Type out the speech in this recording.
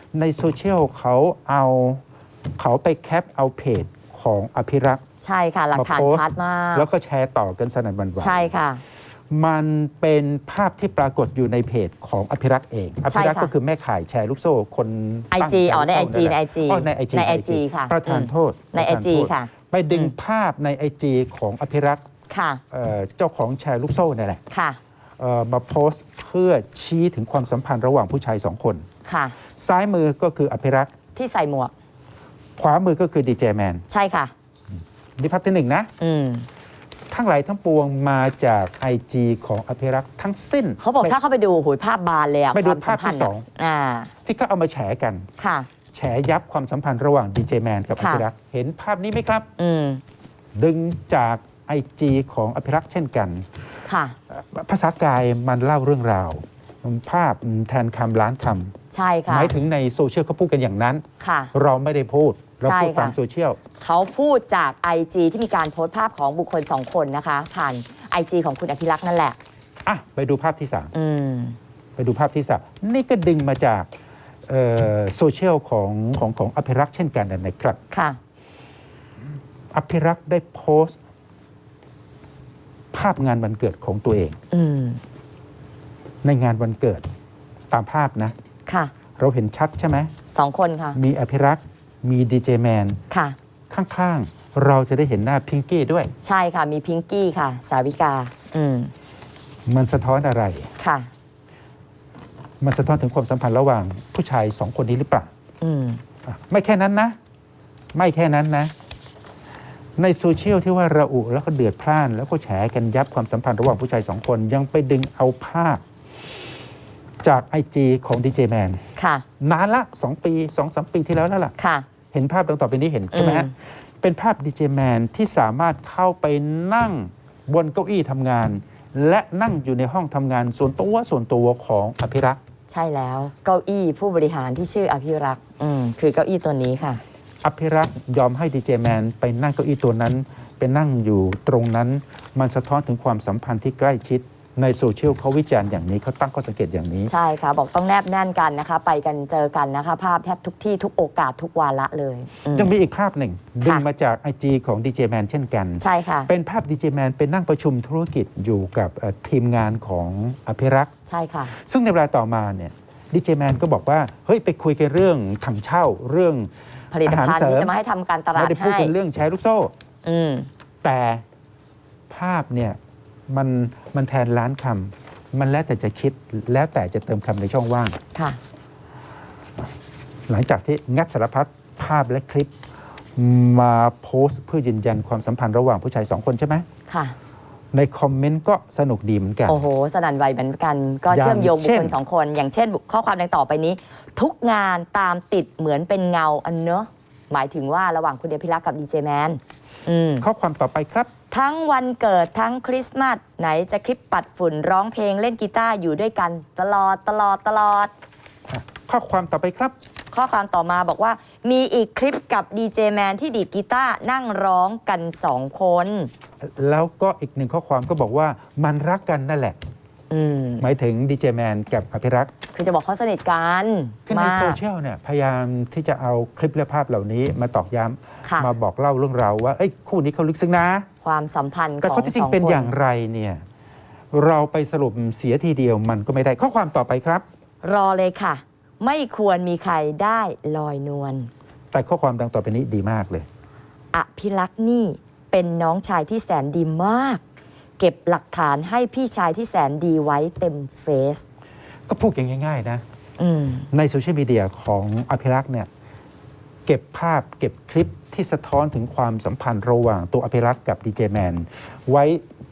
ในโซเชียลเขาเอาเขาไปแคปเอาเพจของอภิรักษ์ ใช่ค่ะ หลักฐานมาโพสต์ชัดมาก แล้วก็แชร์ต่อกันสนั่นหวันไหวใช่ค่ะ มันเป็นภาพที่ปรากฏอยู่ในเพจของอภิรักษ์เอง อภิรักษ์ค่ะก็คือแม่ข่ายแชร์ลูกโซ่คนตั้ง IG อ๋อใน IG ใน IG อ๋อในไอจีใน IG ค่ะประธานอืมโทษในประธา IG โทษค่ะ ไปดึงอืมภาพในไอจีของอภิรักษ์ค่ะเอ่อเจ้าของแชร์ลูกโซ่นี่แหละค่ะเอ่อมาโพสต์เพื่อชี้ถึงความสัมพันธ์ระหว่างผู้ชายสองคนค่ะ ซ้ายมือก็คืออภิรักษ์ที่ใส่หมวก ขวามือก็คือดีเจแมน ใช่ค่ะ นี่ภาพที่หนึ่งนะอืมทั้งหลายทั้งปวงมาจากไอจีของอภิรักษ์ทั้งสิ้นเขาบอกถ้าเข้าไปดูโอ้โหุยภาพบานเลยอะไปดูความสัมพันธ์ภาพที่สองะอ่าที่เขาเอามาแฉกันค่ะแฉยับความสัมพันธ์ระหว่างดีเจแมนกับอค่ะภิรักษ์เห็นภาพนี้ไหมครับอืมดึงจากไอจีของอภิรักษ์เช่นกันค่ะเอ่อภาษากายมันเล่าเรื่องราว ภาพแทนคำล้านค ใช่ำค่ะ หมายถึงในโซเชียลเขาพูดกันอย่างนั้น ค่ะ เราไม่ได้พูด เราใช่พูดค่ะ ตามโซเชียล เขาพูดจาก IG ที่มีการโพสต์ภาพของบุคคลสองคนนะคะ ผ่าน IG ของคุณอภิรักษ์นั่นแหละ อะ ไปดูภาพที่สาม อืม ไปดูภาพที่สามนี่ก็ดึงมาจากเอ่อโซเชียลของของของอภิรักษ์เช่นกันนะครับ ค่ะ อภิรักษ์ได้โพสต์ ภาพงานวันเกิดของตัวเอง อืม ในงานวันเกิดตามภาพนะ ค่ะ เราเห็นชัดใช่ไหมสองคนค่ะ มีอภิรักษ์มีดีเจแมนค่ะ ข้างๆ เราจะได้เห็นหน้าพิงกี้ด้วย ใช่ค่ะ มีพิงกี้ค่ะ สาวิกา อืมมันสะท้อนอะไร ค่ะ มันสะท้อนถึงความสัมพันธ์ระหว่างผู้ชายสองคนนี้หรือเปล่าอืมอะไม่แค่นั้นนะ ไม่แค่นั้นนะ ในโซเชียลที่ว่าระอุแล้วก็เดือดพล่าน แล้วก็แฉกันยับความสัมพันธ์ระหว่างผู้ชายสองคนยังไปดึงเอาภาพ จากไอจีของดีเจแมนค่ะ นานละสองปีสองสามปีที่แล้วแล้วล่ะ ค่ะ เห็นภาพดังต่อไปนี้เห็น ใช่ไหมฮะอืมเป็นภาพดีเจแมนที่สามารถเข้าไปนั่งบนเก้าอี้ทำงาน และนั่งอยู่ในห้องทำงานส่วนตัวส่วนตัวของอภิรักษ์ใช่แล้วเก้าอี้ผู้บริหารที่ชื่ออภิรักษ์อืมคือเก้าอี้ตัวนี้ค่ะ อภิรักษ์ยอมให้ดีเจแมนไปนั่งเก้าอี้ตัวนั้น ไปนั่งอยู่ตรงนั้น มันสะท้อนถึงความสัมพันธ์ที่ใกล้ชิด ในโซเชียลเขาวิจารณ์อย่างนี้เขาตั้งข้อสังเกตอย่างนี้ ใช่ค่ะ บอกต้องแนบแน่นกันนะคะ ไปกันเจอกันนะคะ ภาพแทบทุกที่ทุกโอกาสทุกวาระเลยอืม ยังมีอีกภาพหนึ่งดึงค่ะ มาจากไอจของดีเจแมนเช่นกัน ใช่ค่ะ เป็นภาพดีเจแมนเป็นนั่งประชุมธุรกิจอยู่กับเอ่อทีมงานของอภิรักษ์ ใช่ค่ะ ซึ่งในเวลาต่อมาเนี่ยดีเจแมนก็บอกว่า เฮ้ย ไปคุยกันเรื่องถังเช่าเรื่องผลิตภัณฑ์อาหารเสริมที่จะมาให้ทำการตลาไม่ดได้พูดให้ กันเรื่องแชร์ลูกโซ่ อืม แต่ภาพเนี่ย มันมันแทนล้านคำมันแล้วแต่จะคิดแล้วแต่จะเติมคำในช่องว่าง ค่ะ หลังจากที่งัดสารพัดภาพและคลิป มาโพสต์เพื่อยืนยันความสัมพันธ์ระหว่างผู้ชายสองคนใช่ไหมค่ะ ในคอมเมนต์ก็สนุกดีเหมือนกัน โอ้โห สนั่นไหวเหมือนกัน ก็อย่างเชื่อมโยงบุคเช่คนลสองคน อย่างเช่นข้อความดังต่อไปนี้ ทุกงานตามติดเหมือนเป็นเงาอันเนอะหมายถึงว่าระหว่างคุณเดียพิรักษ์กับดีเจแมนอืม ข้อความต่อไปครับ ทั้งวันเกิดทั้งคริสต์มาสไหนจะคลิปปัดฝุ่นร้องเพลงเล่นกีตาร์อยู่ด้วยกันตลอดตลอดตลอด ข้อความต่อไปครับ ข้อความต่อมาบอกว่า มีอีกคลิปกับดีเจแมนที่ดีดกีตาร์นั่งร้องกันสองคน แล้วก็อีกหนึ่งข้อความก็บอกว่ามันรักกันนั่นแหละ อืมหมายถึงดีเจแมนกับอภิรักษ์คือจะบอกเขาสนิทกันคือในมาก โซเชียลเนี่ยพยายามที่จะเอาคลิปและภาพเหล่านี้มาตอกย้ค่ะำมาบอกเล่าเรื่องราวว่าเอ้ยคู่นี้เขาลึกซึ้งนะ ความสัมพันธ์แต่ของข้อที่จริสงองเป็นคนอย่างไรเนี่ยเราไปสรุปเสียทีเดียวมันก็ไม่ได้ข้อความต่อไปครับ รอเลยค่ะ ไม่ควรมีใครได้ลอยนวลแต่ข้อความดังต่อไปนี้ดีมากเลย อภิรักษ์นี่เป็นน้องชายที่แสนดีมาก เก็บหลักฐานให้พี่ชายที่แสนดีไว้เต็มเฟซก็พูดอย่างง่าย ๆ นะอืมในโซเชียลมีเดียของอภิรักษ์เนี่ยเก็บภาพเก็บคลิปที่สะท้อนถึงความสัมพันธ์ระหว่างตัวอภิรักษ์กับดีเจแมนไว้